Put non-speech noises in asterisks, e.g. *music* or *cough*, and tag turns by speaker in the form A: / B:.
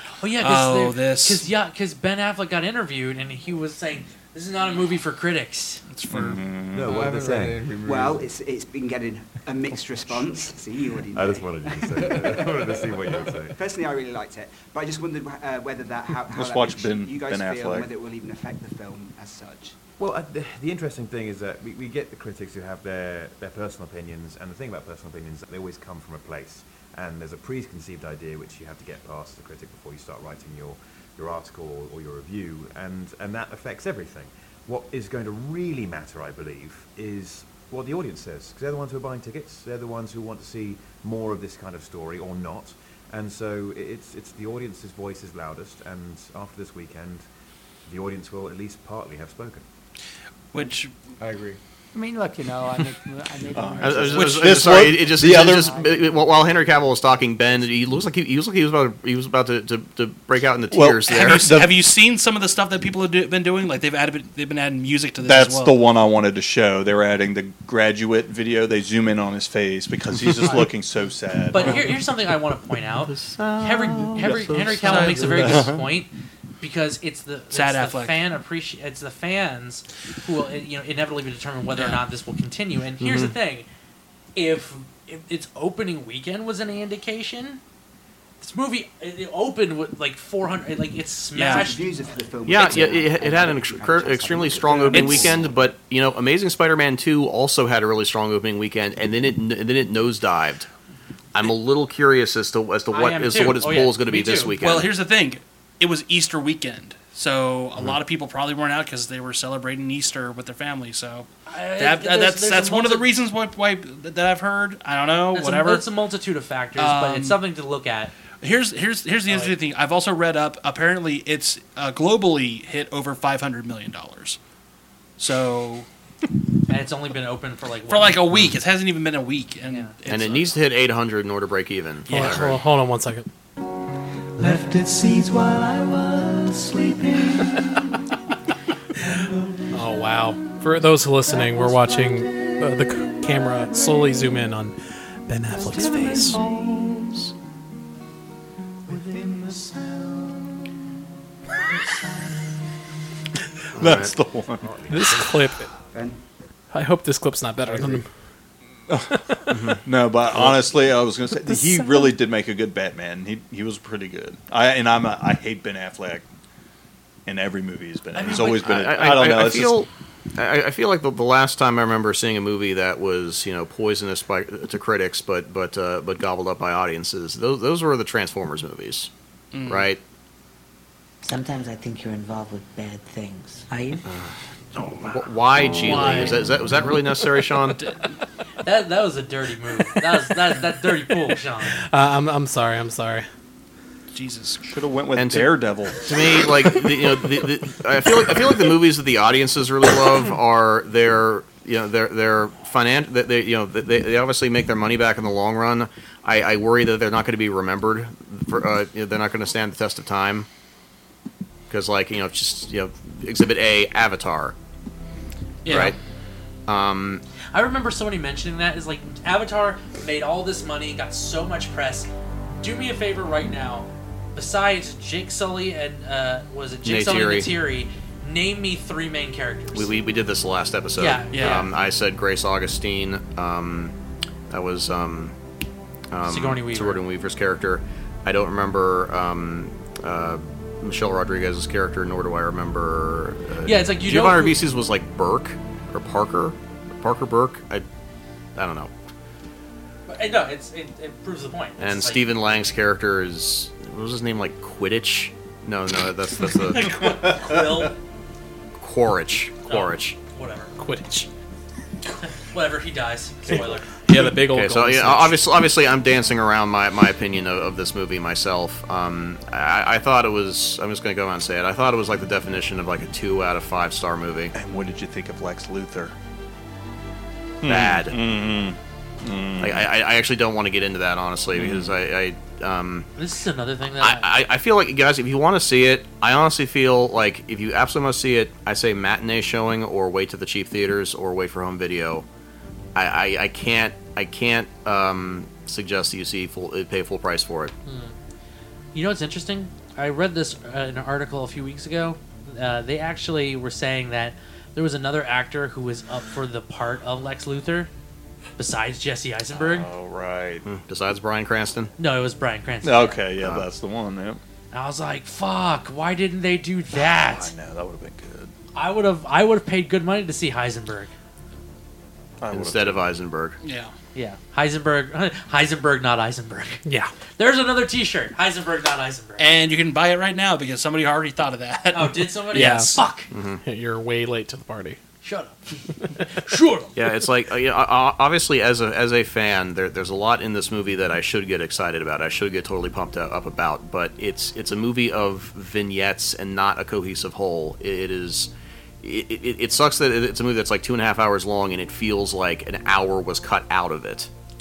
A: Oh yeah, because
B: Oh, this.
A: because yeah, because Ben Affleck got interviewed and he was saying this is not a movie for critics. It's
B: for
C: No, what are they saying? Well, it's, it's been getting a mixed response. See, you
D: *laughs*
C: already know.
D: I just wanted you to say that. I wanted to see what you would say.
C: Personally, I really liked it, but I just wondered uh, whether that how, how
E: Let's
C: that
E: watch
C: makes
E: Ben-
C: you guys
E: Ben
C: feel,
E: Affleck.
C: and whether it will even affect the film as such.
D: Well, uh, the, the interesting thing is that we, we get the critics who have their, their personal opinions, and the thing about personal opinions is that they always come from a place. And there's a preconceived idea which you have to get past the critic before you start writing your your article or your review, and, and that affects everything. What is going to really matter, I believe, is what the audience says, because they're the ones who are buying tickets, they're the ones who want to see more of this kind of story or not. And so i- it's, it's the audience's voice is loudest, and after this weekend, the audience will at least partly have spoken.
B: Which
D: I agree.
F: I mean, look, you know, I make, I make
G: I was- I was- I was- sorry, it, it just, it just it- while while Henry Cavill was talking, Ben, he looks like he, he looks like he was about to, he was about to, to, to break out into tears. there,
B: have
G: *laughs*
B: you, have you seen some of the stuff that people have do, been doing? Like they've added, they've been adding music to this. as
E: That's
B: well.
E: the one I wanted to show. They were adding the graduate video. They zoom in on his face because he's just looking so sad.
A: But here, here's something I want to point out. Henry, Henry,
E: Yes,
A: Henry
E: so
A: Cavill
E: sad.
A: makes a very good point because it's the, it's
B: Sad
A: the
B: Affleck.
A: fan appreci- it's the fans who will eh, you know inevitably determine whether or not this will continue. And here's
B: Mhm.
A: the thing: if, if its opening weekend was any indication, this movie it it opened with like 400, like it smashed.
C: Views of the film.
G: Yeah, yeah, it, it had an ex- cur- extremely strong opening
A: It's-
G: weekend, but you know, Amazing Spider-Man Two also had a really strong opening weekend, and then it n- then it nosedived. I'm a little curious as to as to
B: I
G: what
B: am
G: as to what
B: too.
G: its
B: Oh,
G: poll
B: yeah.
G: is going to
B: Me
G: be this
B: too.
G: weekend.
B: Well, here's the thing: it was Easter weekend, so a
G: Mhm.
B: lot of people probably weren't out because they were celebrating Easter with their family. So
A: Uh,
B: that,
A: there's-
B: that- that's
A: there's a
B: that's one of the
A: multi-
B: reasons why, why that I've heard. I don't know,
A: That's a-
B: whatever.
A: that's a multitude of factors, but it's
B: Um,
A: something to look at.
B: Here's here's here's the interesting thing. I've also read up. Apparently, it's uh, globally hit over five hundred million dollars. So
A: and it's only been open for like
B: for like a week. It hasn't even been a week, and
G: and it needs to hit 800 in order to break even. from
H: Hold
G: what
H: on-
G: I
H: hold,
G: heard.
H: on, hold on one second.
F: Left its seeds while I was sleeping.
H: Oh wow! For those who listening, we're watching uh, the c- camera slowly zoom in on Ben Affleck's face.
E: That's the one.
H: This clip.
C: Ben?
H: I hope this clip's not better than.
E: *laughs* No, but honestly, I was going to say
H: The
E: he
H: sound.
E: really did make a good Batman. He he was pretty good. I and I'm a, I hate Ben Affleck in every movie he's been in. He's always been. a- I, don't know.
G: I,
E: it's just-
G: feel, I, I feel like the, the last time I remember seeing a movie that was you know poisonous by, to critics, but but uh, but gobbled up by audiences. Those those were the Transformers movies,
I: Mm.
G: right?
I: Sometimes I think you're involved with bad things. Are you?
G: Uh, Wh- Why, Geely?
I: Why? Oh,
G: Is that, is that was that really necessary,
H: *laughs*
G: Sean?
H: Uh,
A: That that was a dirty move. That was that that dirty pool, Sean.
H: Uh, I'm I'm sorry. I'm sorry.
B: Jesus
E: should have went with
G: to-
E: Daredevil.
G: To me, like the, you know, the, the, I feel like I feel like the movies that the audiences really love are their you know their their finan- that they you know they, they obviously make their money back in the long run. I, I worry that they're not going to be remembered. For, uh, you know, they're not going to stand the test of time because like you know it's just you know Exhibit A Avatar,
A: Yeah.
G: right? Um,
A: I remember somebody mentioning that is like Avatar made all this money, got so much press. Do me a favor right now. Besides Jake Sully and uh, was it Jake Sully and Neytiri, name me three main characters.
G: we, we, we did this last episode.
A: Yeah, yeah.
G: Um, I said Grace Augustine. Um, that was um, um,
A: Sigourney Weaver.
G: Weaver's character. I don't remember um, uh, Michelle Rodriguez's character, nor do I remember. Uh,
A: Yeah, it's like you know
G: Giovanni
A: who-
G: Ribisi's was like Burke or Parker, Parker Burke. I, I don't know.
A: But, uh, no, it's it, it proves the point.
G: And
A: It's like-
G: Stephen Lang's character is what was his name like Quidditch? No, no, that's
A: *laughs*
G: that's the
A: Quill,
G: Quaritch. Quaritch.
A: whatever,
H: Quidditch.
A: whatever. He dies. Spoiler.
H: Yeah, the big old.
G: Okay, so
H: golden
G: yeah,
H: snitch.
G: obviously, obviously, I'm dancing around my, my opinion of, of this movie myself. Um, I, I thought it was. I'm just gonna go out and say it. I thought it was like the definition of like a two out of five star movie.
E: And what did you think of Lex Luthor?
H: Hmm.
G: Bad.
E: Mm.
G: Like, I, I I actually don't want to get into that
H: Hmm.
G: honestly because I, I um.
A: This is another thing that I,
G: I, I I feel like guys, if you want to see it, I honestly feel like if you absolutely must see it, I say matinee showing or wait to the cheap theaters or wait for home video. I, I, I can't I can't um, suggest that you see full uh, pay full price for it.
A: Hmm. You know what's interesting? I read this uh, in an article a few weeks ago. Uh, they actually were saying that there was another actor who was up for the part of Lex Luthor, besides Jesse Eisenberg.
E: All right.
G: Hmm, Besides Brian Cranston. Uh,
A: No, it was Brian Cranston.
E: Okay, yeah,
G: Uh-huh.
E: that's the one. Yeah.
A: I was like, "Fuck! Why didn't they do that?"
E: I know that would have been good.
A: I would have. I would have paid good money to see Heisenberg.
G: instead of Eisenberg.
B: Yeah.
A: Yeah, Heisenberg, *laughs* Heisenberg, not Eisenberg.
H: Yeah.
A: There's another T-shirt. Heisenberg, not Eisenberg.
B: And you can buy it right now because somebody already thought of that.
A: Oh, did
B: *laughs*
A: somebody?
B: Yeah.
A: Fuck.
B: Mm-hmm.
H: *laughs* You're way late to the party.
A: Shut up. Shut up.
G: yeah, it's like uh, you know, o- o- obviously as a as a fan, there, there's a lot in this movie that I should get excited about. I should get totally pumped up up about, but it's it's a movie of vignettes and not a cohesive whole. It, it is. It, it, it sucks that it- it's a movie that's like two and a half hours long, and it feels like an hour was cut out of it.